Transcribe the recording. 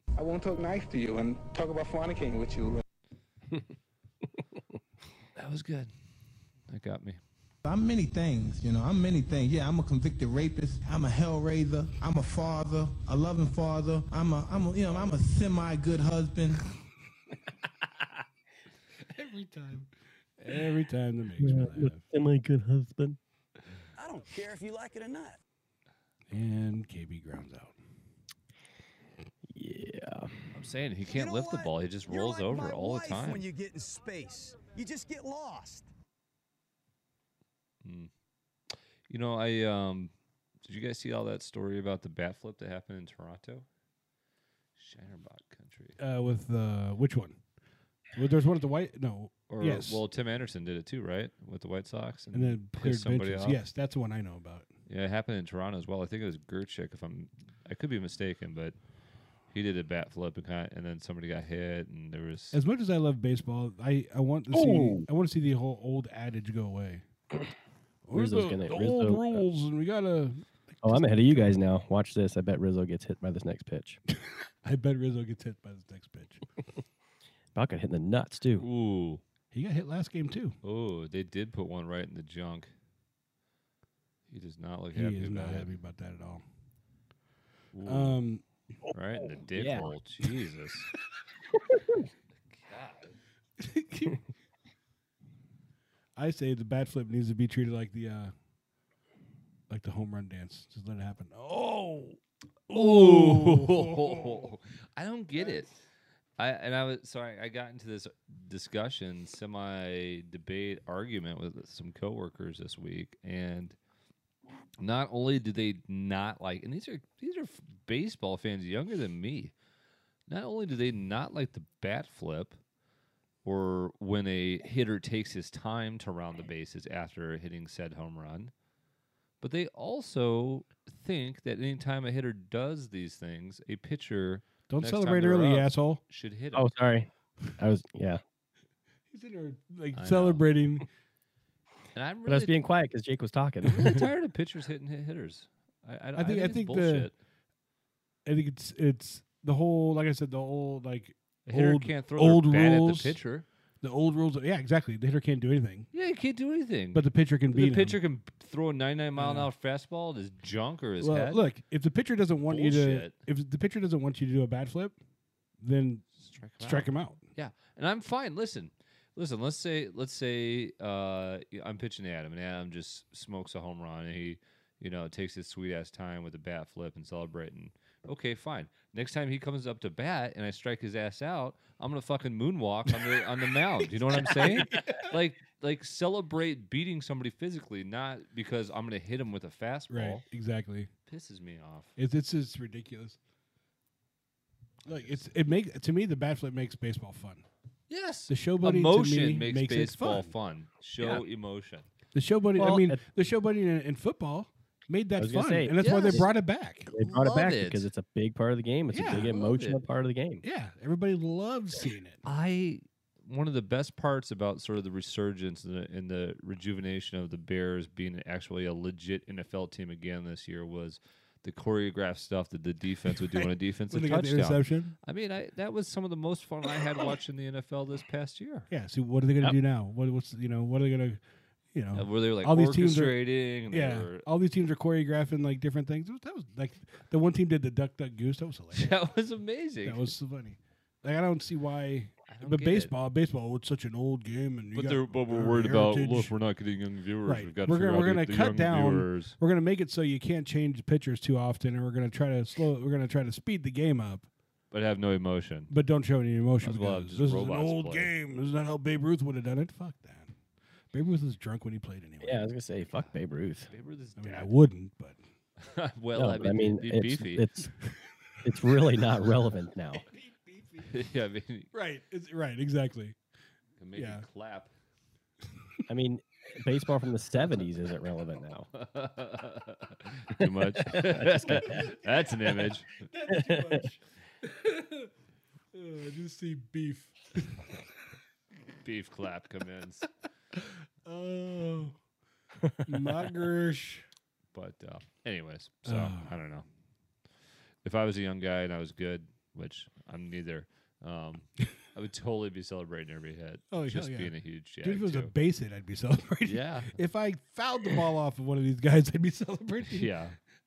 I won't talk nice to you and talk about fornicating with you. That was good. That got me. I'm many things, you know. I'm many things. Yeah, I'm a convicted rapist. I'm a hellraiser. I'm a father, a loving father. I'm a, I'm a, you know, I'm a semi good husband. Every time. Every time the makes me laugh. Am I good husband? I don't care if you like it or not. And KB grounds out. Yeah. I'm saying he can't know lift the what? ball. He just You're rolls like over my all wife the time. When you get in space, you just get lost. You know, I um did you guys see all that story about the bat flip that happened in Toronto? Shinerbot country. Uh, with uh, which one? Well, there's one at the white. No. Or yes. well, Tim Anderson did it too, right? With the White Sox and then pissed cleared somebody benches. off. Yes, that's the one I know about. Yeah, it happened in Toronto as well. I think it was Gerchick if I'm I could be mistaken, but he did a bat flip and kind and then somebody got hit and there was As much as I love baseball, I, I want to see Oh. I want to see the whole old adage go away. Where's Rizzo's the, gonna- the old Rizzo- uh, rules? And we gotta. Oh, I'm ahead of you guys now. Watch this. I bet Rizzo gets hit by this next pitch. I bet Rizzo gets hit by this next pitch. About got hit in the nuts too. Ooh. He got hit last game too. Oh, they did put one right in the junk. He does not look he happy is about not it. happy about that at all. Ooh, Um, right in the dick yeah. hole. Jesus. I say the bat flip needs to be treated like the uh, like the home run dance. Just let it happen. Oh, Ooh. I don't get it. I and I was sorry, I got into this discussion, semi debate argument with some coworkers this week and not only do they not like and these are these are f- baseball fans younger than me. Not only do they not like the bat flip or when a hitter takes his time to round the bases after hitting said home run, but they also think that anytime a hitter does these things, a pitcher don't Next time celebrate they're early, up. asshole. should hit him. Oh, sorry. I was yeah, He's in there like I know. celebrating. and I'm but I was really, being quiet because Jake was talking. I'm really tired of pitchers hitting hit hitters. I, I, I think, think- I it's think the- bullshit. I think it's it's the whole like I said the whole like A hitter old- can't throw old their bat rules. at the pitcher. the old rules. Yeah, exactly. The hitter can't do anything, Yeah, he can't do anything. but the pitcher can the beat pitcher Him. can throw a 99 mile an Yeah. hour fastball at his junk or his well, head. look, if the pitcher doesn't want Bullshit. you to, if the pitcher doesn't want you to do a bad flip, then strike him. out. strike him out. Yeah, and I'm fine. Listen, listen. Let's say let's say uh, y- I'm pitching to Adam, and Adam just smokes a home run, and he, you know, takes his sweet ass time with a bat flip and celebrating. Okay, fine. Next time he comes up to bat and I strike his ass out, I'm gonna fucking moonwalk on the on the mound. You know what I'm saying? Like like celebrate beating somebody physically, not because I'm gonna hit him with a fastball. Right, exactly. Pisses me off. It's it's just ridiculous. Like it's it make to me the bat flip makes baseball fun. Yes. The showboating Emotion to me makes, makes baseball it fun. fun. Show emotion. The showboating, I Well, mean, it- the showboating in, in football made that was gonna fun, say, and that's why they yes. brought it back. They brought it Love back it. because it's a big part of the game. It's Yeah, a big I love emotional it. part of the game. Yeah, everybody loves seeing it. I one of the best parts about sort of the resurgence and the, and the rejuvenation of the Bears being actually a legit NFL team again this year was the choreographed stuff that the defense would do on a defensive When they got the touchdown. interception. I mean, I, that was some of the most fun I had watching the NFL this past year. Yeah. So what are they going to do now? What, what's you know what are they going to you know Uh, Where they were like all these teams are- orchestrating. and they yeah were- all these teams are choreographing like different things. That was like the one team did the duck duck goose. That was hilarious. that was amazing. that was so funny. Like I don't see why. I don't But get it. baseball, baseball, it's such an old game, and you But, got, they're, but we're uh, worried about, heritage. look, we're not getting young viewers. Right. We've got to We're figure gonna- we're out gonna the cut young down- viewers. we're gonna make it so you can't change pitchers too often, and we're gonna try to slow. We're gonna try to speed the game up. but have no emotion. But don't show any emotion Might as well have because just this is an robots old play. game. This is not how Babe Ruth would have done it. Fuck that. Babe Ruth was drunk when he played anyway. Yeah, I was gonna say fuck Babe Ruth. Babe Ruth is I mean, I dead. wouldn't, but well, No, I but mean, be- it's, beefy. it's it's really not relevant now. yeah, I mean, you right, it's, right, exactly. can make Yeah. it clap. I mean, baseball from the '70s isn't relevant now. Too much. Just kidding. That's an image. That's too much. Uh, I just see beef. Beef clap commence. Oh, my gersh. But uh, anyways, so Ah. I don't know. If I was a young guy and I was good, which I'm neither, um, I would totally be celebrating every hit. Oh, hell just yeah. being a huge jag Dude, if it was a too. base hit, I'd be celebrating. yeah, If I fouled the ball off of one of these guys, I'd be celebrating. yeah.